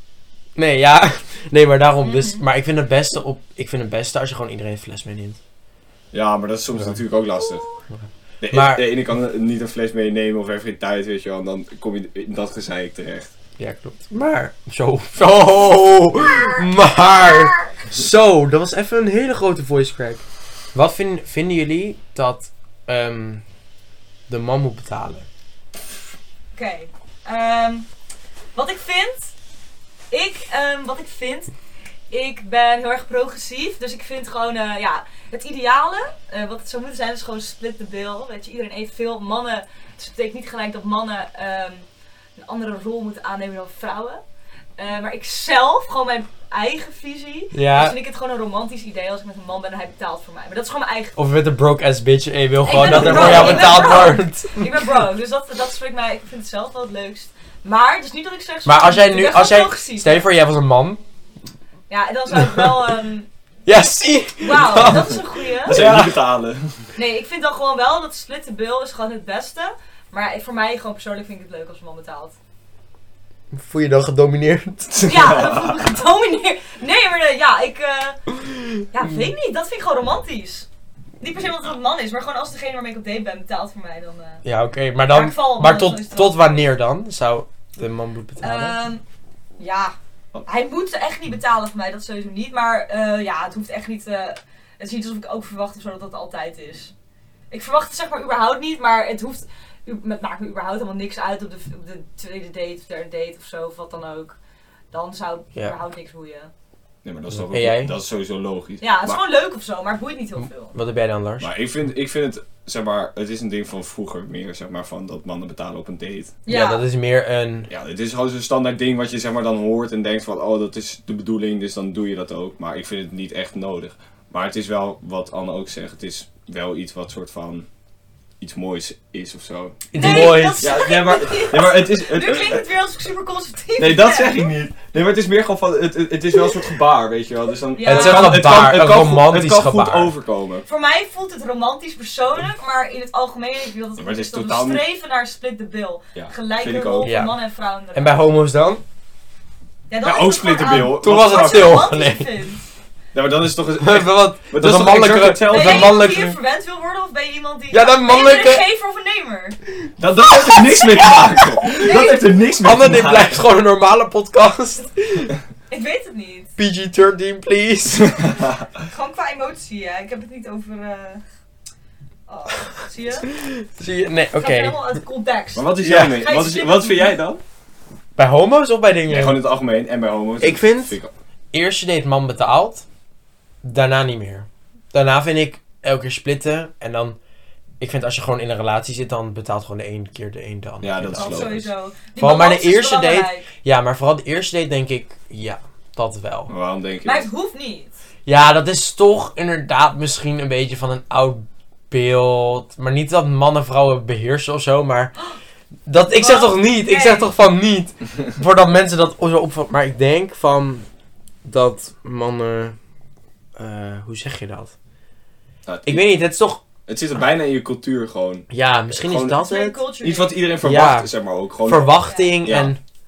Nee, ja. Nee, maar daarom. Dus, Mhm. maar ik vind, het beste op, ik vind het beste als je gewoon iedereen een fles meeneemt. Ja, maar dat is soms Ja. natuurlijk ook lastig. De, e- Maar- de ene kan niet een fles meenemen of heeft geen tijd, weet je wel. En dan kom je in dat gezeik terecht. Ja, klopt. Maar. Zo. Zo. Oh, Maar. Zo. Dat was even een hele grote voice crack. Wat vin- vinden jullie dat ehm, de man moet betalen? Oké, ehm, wat ik vind, ik, ehm, wat ik vind, ik ben heel erg progressief, dus ik vind gewoon, eh, ja, het ideale, eh, wat het zou moeten zijn, is gewoon split the bill, weet je, iedereen evenveel, mannen, dus het betekent niet gelijk dat mannen ehm, een andere rol moeten aannemen dan vrouwen, Eh, maar ik zelf, gewoon mijn eigen visie, dus Ja. vind ik het gewoon een romantisch idee als ik met een man ben en hij betaalt voor mij, maar dat is gewoon mijn eigen, Of met een broke ass bitch. En je wil Ik gewoon ben dat een er voor broke, jou ik ben betaald broke. wordt. ik ben bro, dus dat, dat spreekt mij, ik vind het zelf wel het leukst. Maar het is niet dat ik zeg... Maar als jij ik nu. ben Als gewoon jij, progressief. stel je voor, jij was een man. Ja, en dan zou ik wel. ehm Ja, zie. Wauw, dat is een goeie. Dat zijn Ja. niet betalen. Nee, ik vind dan gewoon wel dat split the bill is gewoon het beste. Maar ik- voor mij gewoon persoonlijk vind ik het leuk als een man betaalt. Voel je dan gedomineerd? Ja, dat voel ik me gedomineerd. Nee, maar eh, ja, ik... eh, ja, weet niet. Dat vind ik gewoon romantisch. Niet per se omdat het een man is, maar gewoon als degene waarmee ik op date ben betaalt voor mij, dan... eh, Ja, oké, maar Maar dan. ik val, Maar dus dan is tot, het tot wel- wanneer dan zou de man moet betalen? Ehm, ja, Oh. hij moet echt niet betalen voor mij, dat sowieso niet. Maar eh, ja, het hoeft echt niet. eh, het is niet alsof ik ook verwacht of zo dat dat altijd is. Ik verwacht het zeg maar überhaupt niet, maar het hoeft. u- Het maakt me überhaupt helemaal niks uit op de, op de tweede date of derde date of zo, of wat dan ook. Dan zou ik Ja. überhaupt niks boeien. Nee, maar dat is, toch En ook- jij? dat is sowieso logisch. Ja, het is maar, gewoon leuk of zo, maar het boeit niet heel veel. Wat heb jij dan, Lars? maar ik vind, ik vind het, zeg maar, het is een ding van vroeger meer, zeg maar, van dat mannen betalen op een date. ja. dat is meer een. Ja, het is gewoon zo'n standaard ding wat je zeg maar dan hoort en denkt van, oh, dat is de bedoeling, dus dan doe je dat ook. Maar ik vind het niet echt nodig. Maar het is wel, wat Anne ook zegt, het is wel iets wat soort van iets moois is of zo. Iets Nee, moois. dat- Ja, nee, maar, nee, maar het is... het- Nu klinkt het weer alsof ik super conservatief nee, dat ben. zeg ik niet. Nee, maar het is meer gewoon van, het, het, het is wel een soort gebaar, weet je wel. Dus dan, Ja. Het is een gebaar, een goed- romantisch Het kan goed gebaar. overkomen. Voor mij voelt het romantisch persoonlijk, maar in het algemeen ik wil dat Ja, maar het is dat we totaal niet- streven naar split the bill. Ja, vind Gelijke ik rol ook. van Ja. man en vrouw in de En bij homo's dan? Ja, dan Ja, is ook het split the gewoon bill. aan- hoor. Toen Wat was het grappig. stil. Wat je Oh, nee. vindt. Ja, maar dan is het toch... Wat- wat, dat dat is is een toch exact mannelijke. hetzelfde? Dat Ben is jij een dan iemand die mannelijke. een verwend wil worden of ben je iemand die... Ja, dat Ben je mannelijke- een gever of een nemer? Dat, dat heeft er niks mee te maken. Dat heeft er niks mee te Anne, maken. dit blijft gewoon een normale podcast. Ik weet het niet. PG-13, please. Gewoon qua emotie, hè. Ik heb het niet over... eh, Oh, zie je? Het Zie je? Nee, oké. gaat helemaal uit context. Maar wat is Ja. jouw mening? Ga je Wat, is, slim wat doen? vind jij dan? Bij homo's of bij dingen? Ja, gewoon in het algemeen en bij homo's. Ik vind- ik- Eerst je deed man betaald. Daarna niet meer. Daarna vind ik elke keer splitten. En dan... Ik vind als je gewoon in een relatie zit, dan betaalt gewoon de een keer de een de ander. Ja, keer dat de is ander. logisch. Oh, Sowieso. Die Vooral bij de balans is eerste date- belangrijk. Ja, maar vooral de eerste date denk ik, ja, dat wel. Maar waarom denk je Maar het dat? hoeft niet. Ja, dat is toch inderdaad misschien een beetje van een oud beeld. Maar niet dat mannen vrouwen beheersen of zo, maar... Dat, ik zeg Wat? toch niet, ik Nee. zeg toch van niet. Voordat mensen dat zo opvatten. Maar ik denk van dat mannen... eh, hoe zeg je dat? Nou, Ik weet niet, het is toch... Het zit er bijna in je cultuur gewoon. Ja, misschien is Gewoon- dat Meer het. culture Iets wat date. iedereen verwacht, Ja. zeg maar ook. Gewoon, Verwachting Ja. en...